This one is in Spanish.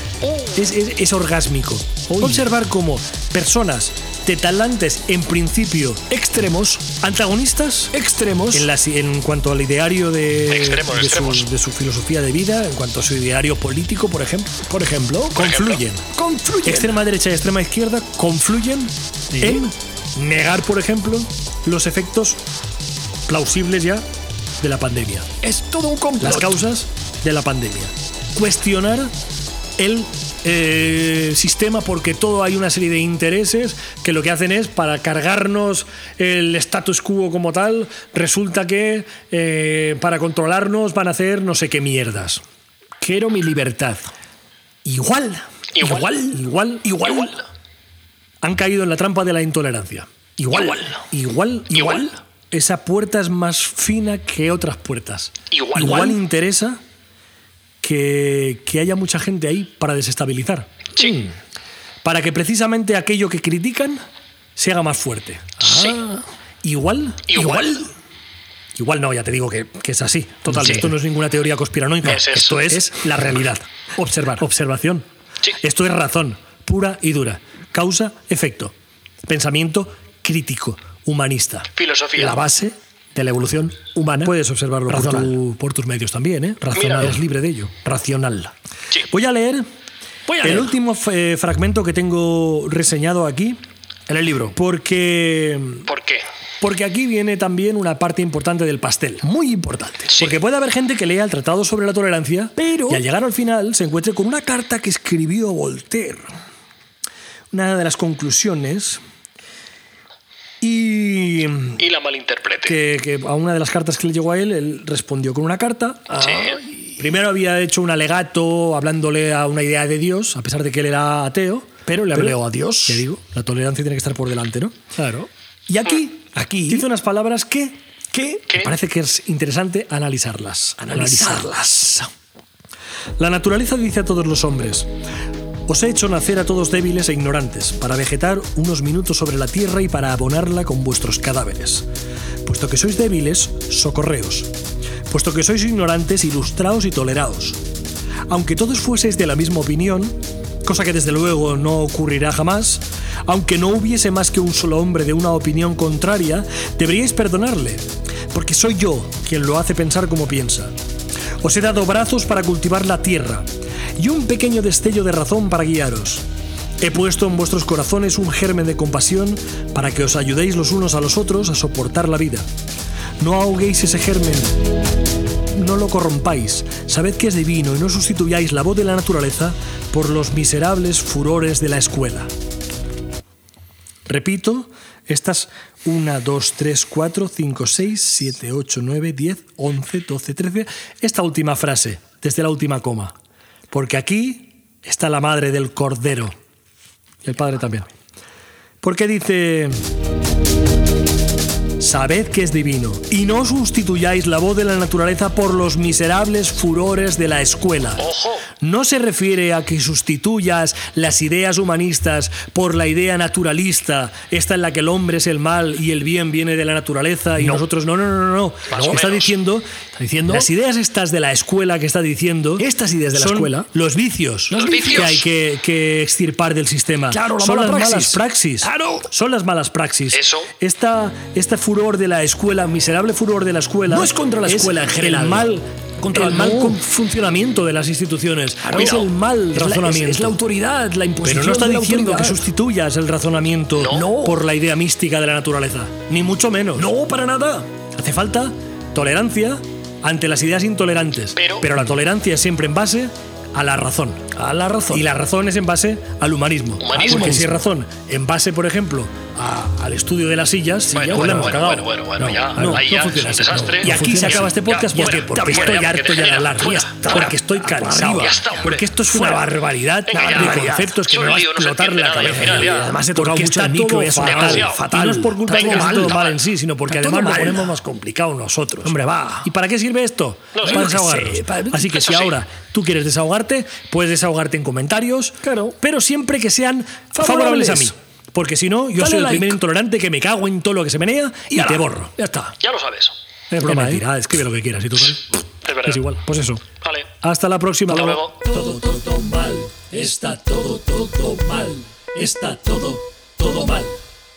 es, es- es orgásmico. Observar cómo personas de talantes en principio Extremos. antagonistas Extremos. en, las- en cuanto al ideario de, Extremos, de, su, extremos. de su filosofía de vida, en cuanto a su ideario político, por ejemplo, Por ejemplo. confluyen. Confluyen. Extrema derecha y extrema izquierda confluyen en negar, por ejemplo, los efectos plausibles ya de la pandemia, Es todo un complot. las causas de la pandemia. Cuestionar el eh, sistema porque todo hay una serie de intereses que lo que hacen es para cargarnos el status quo como tal, resulta que eh, para controlarnos van a hacer no sé qué mierdas. Quiero mi libertad. Igual, Igual. igual, igual, Igual. han caído en la trampa de la intolerancia. Igual, Igual. igual, Igual. Esa puerta es más fina que otras puertas. Igual. interesa que, que haya mucha gente ahí para desestabilizar. Sí. Para que precisamente aquello que critican se haga más fuerte. Ah, Sí. Igual, Igual. Igual no, ya te digo que, que es así. Total, Sí. esto no es ninguna teoría conspiranoica. Es esto eso. es, la realidad. Observar. Observación. Sí. Esto es razón, pura y dura. Causa, efecto. Pensamiento crítico, humanista. Filosofía. La base de la evolución humana. Puedes observarlo por, Racional. tu- por tus medios también, ¿eh? Racional. Míralo. Es libre de ello. Racional. Sí. Voy a leer Voy a el leer. último eh, fragmento que tengo reseñado aquí, En el libro. porque ¿Por qué? porque aquí viene también una parte importante del pastel. Muy importante. Sí. Porque puede haber gente que lea el Tratado sobre la Tolerancia, Pero- y al llegar al final se encuentre con una carta que escribió Voltaire. Una de las conclusiones. Y Y la malinterprete. que, que a una de las cartas que le llegó a él, él respondió con una carta. Sí. Primero había hecho un alegato hablándole a una idea de Dios, a pesar de que él era ateo. Pero le Pero, a Dios. Te digo, la tolerancia tiene que estar por delante, ¿no? Claro. Y aquí, Aquí- dice unas palabras que, que ¿Qué? me parece que es interesante analizarlas. Analizarlas. La naturaleza dice a todos los hombres, os he hecho nacer a todos débiles e ignorantes, para vegetar unos minutos sobre la tierra y para abonarla con vuestros cadáveres. Puesto que sois débiles, socorreos. Puesto que sois ignorantes, ilustraos y toleraos. Aunque todos fueseis de la misma opinión, cosa que desde luego no ocurrirá jamás, aunque no hubiese más que un solo hombre de una opinión contraria, deberíais perdonarle, porque soy yo quien lo hace pensar como piensa. Os he dado brazos para cultivar la tierra y un pequeño destello de razón para guiaros. He puesto en vuestros corazones un germen de compasión para que os ayudéis los unos a los otros a soportar la vida. No ahoguéis ese germen, no lo corrompáis, sabed que es divino y no sustituyáis la voz de la naturaleza por los miserables furores de la escuela. Repito, estas 1, 2, 3, 4, 5, 6, 7, 8, 9, 10, 11, 12, 13. Esta última frase, desde la última coma. Porque aquí está la madre del cordero. Y el padre también. Porque dice... Sabed que es divino y no sustituyáis la voz de la naturaleza por los miserables furores de la escuela. Ojo. No se refiere a que sustituyas las ideas humanistas por la idea naturalista, esta en la que el hombre es el mal y el bien viene de la naturaleza y nosotros no, no, no, no. no. Más o Está menos. diciendo, diciendo- las ideas estas de la escuela que está diciendo, Estas ideas de la son escuela. los vicios, Los que vicios. hay que, que extirpar del sistema. Claro, la son mala las praxis. malas praxis. Claro. Son las malas praxis. Eso. Esta, este furor de la escuela, miserable furor de la escuela. No es contra la escuela en general. El mal, Contra el la- mal no. con- funcionamiento de las instituciones. Claro. es el mal Ah, Es la- razonamiento. es- es la autoridad, la Pero imposición no está de la diciendo que autoridad. sustituyas el razonamiento No. por la idea mística de la naturaleza. Ni mucho menos. No, para nada. Hace falta tolerancia ante las ideas intolerantes. Pero- la tolerancia es siempre en base a la razón. A la razón. Y la razón es en base al humanismo. Humanismo. Porque si es razón, en base, por ejemplo, a- al estudio de las sillas, sí, Bueno, ya bueno, la hemos bueno, cagado. bueno, bueno, bueno, No, ya, no, ahí no ya es funciona un así. desastre. Y aquí se funciona acaba así. este podcast Ya, porque, fuera, porque fuera, estoy ya, harto porque ya de genera, hablar. fuera, Hasta- fuera. porque estoy cansado. Ya está, hombre. porque esto es una Fuera. barbaridad Venga, de ya, barbaridad. conceptos que Es un me va a lío, no se explotar entiende la nada, y al cabeza. final ya- además he tocado Porque mucho está el micro todo y es fatal, fatal, fatal. Y no es por culpa de Venga, que sea todo está mal mal. en sí, sino porque Está además lo todo mal. ponemos más complicado nosotros. Hombre, va. ¿Y para qué sirve esto? No sé. Para Yo qué desahogarnos. sé, para- Así que Eso si sí. ahora tú quieres desahogarte, puedes desahogarte en comentarios, Claro. pero siempre que sean Favorables. favorables, a mí. Porque si no, yo Dale soy el like. primer intolerante que me cago en todo lo que se menea y, te ala. borro. Ya está. Ya lo sabes. Es broma, ¿eh? mentira, escribe lo que quieras y total. Es verdad. Es igual. Pues eso. Vale. Hasta la próxima. Hasta luego. Todo, todo mal. Está todo, todo mal. Está todo, todo mal.